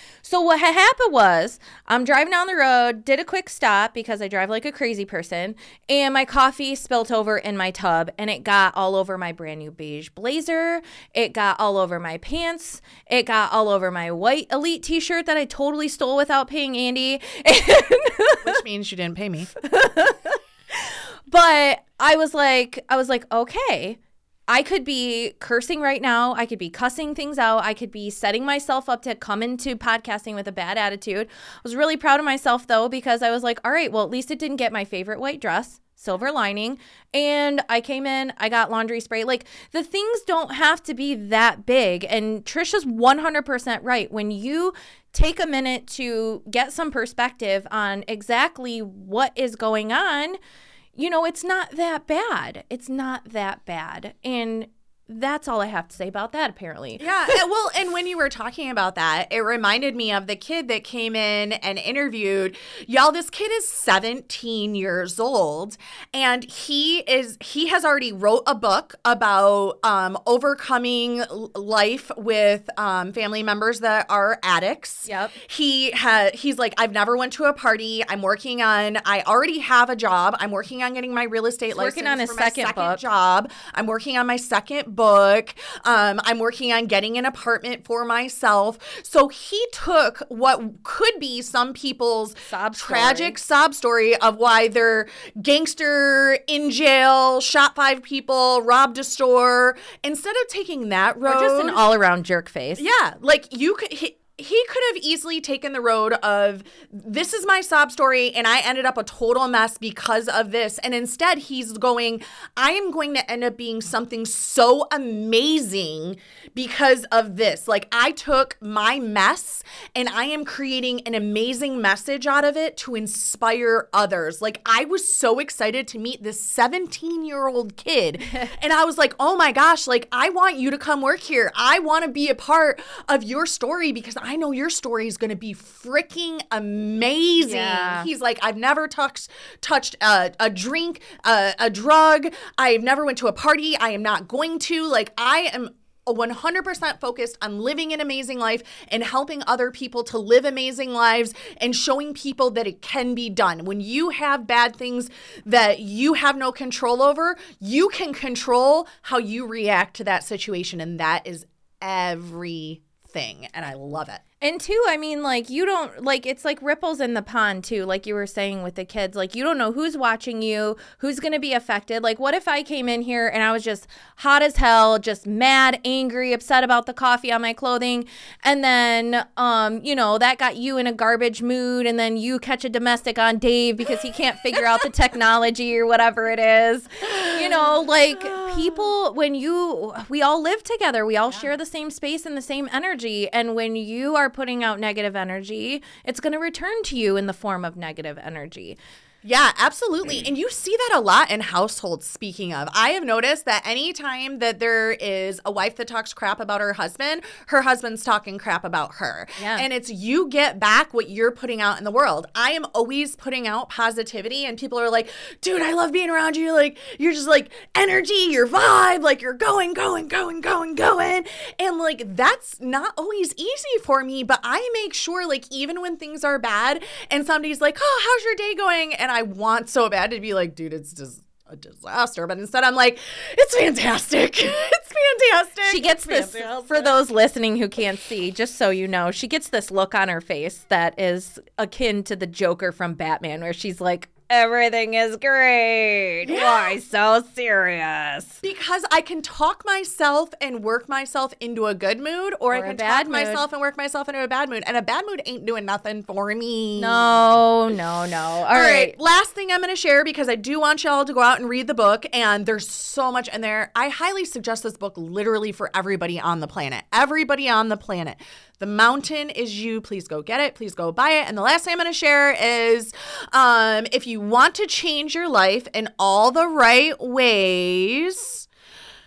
So what had happened was I'm driving down the road, did a quick stop because I drive like a crazy person, and my coffee spilt over in my tub and it got all over my brand new beige blazer. It got all over my pants. It got all over my white elite t-shirt that I totally stole without paying Andy. Which means you didn't pay me. But I was like, I was like, okay, I could be cursing right now. I could be cussing things out. I could be setting myself up to come into podcasting with a bad attitude. I was really proud of myself though, because I was like, all right, well, at least it didn't get my favorite white dress. Silver lining. And I came in, I got laundry spray. Like the things don't have to be that big. And Trisha's 100% right. When you take a minute to get some perspective on exactly what is going on, you know, it's not that bad. It's not that bad. And that's all I have to say about that, apparently. Yeah. well, and when you were talking about that, it reminded me of the kid that came in and interviewed. Y'all, this kid is 17 years old and he is he has already wrote a book about um overcoming life with um family members that are addicts. Yep. He had he's like I've never went to a party. I'm working on I already have a job. I'm working on getting my real estate license working on for my second book. job. I'm working on my second book. Um, I'm working on getting an apartment for myself. So he took what could be some people's Sob tragic sob story of why they're gangster in jail, shot five people, robbed a store. Instead of taking that road, Or just an all around jerk face. yeah, like you could. He, he could have easily taken the road of this is my sob story and I ended up a total mess because of this. And instead, he's going, I am going to end up being something so amazing because of this. Like, I took my mess and I am creating an amazing message out of it to inspire others. Like, I was so excited to meet this 17 year old kid. and I was like, oh my gosh, like, I want you to come work here. I want to be a part of your story because I know your story is going to be freaking amazing. Yeah. He's like, I've never touched touched a, a drink, a, a drug. I've never went to a party. I am not going to. Like, I am 100% focused on living an amazing life and helping other people to live amazing lives and showing people that it can be done. When you have bad things that you have no control over, you can control how you react to that situation. And that is everything. Thing and I love it. And two, I mean, like, you don't, like, it's like ripples in the pond, too, like you were saying with the kids. Like, you don't know who's watching you, who's going to be affected. Like, what if I came in here and I was just hot as hell, just mad, angry, upset about the coffee on my clothing, and then, um, you know, that got you in a garbage mood, and then you catch a domestic on Dave because he can't figure out the technology or whatever it is. You know, like, people, when you, we all live together, we all share the same space and the same energy. And when you are putting out negative energy, it's going to return to you in the form of negative energy. Yeah, absolutely. Mm. And you see that a lot in households. Speaking of, I have noticed that anytime that there is a wife that talks crap about her husband, her husband's talking crap about her. Yeah. And it's you get back what you're putting out in the world. I am always putting out positivity, and people are like, dude, I love being around you. Like, you're just like energy, your vibe, like you're going, going, going, going, going. And like, that's not always easy for me, but I make sure, like, even when things are bad and somebody's like, oh, how's your day going? And I want so bad to be like, dude, it's just a disaster. But instead, I'm like, it's fantastic. it's fantastic. She gets It's this fantastic. for those listening who can't see, just so you know, she gets this look on her face that is akin to the Joker from Batman, where she's like, Everything is great. Why so serious? Because I can talk myself and work myself into a good mood, or, I Or a can talk mood. myself and work myself into a bad mood. And a bad mood ain't doing nothing for me. No, no, no. All All right. right. Last thing I'm going to share because I do want y'all to go out and read the book, and there's so much in there. I highly suggest this book literally for everybody on the planet. Everybody on the planet. The Mountain is You. Please go get it. Please go buy it. And the last thing I'm going to share is um, if you want to change your life in all the right ways,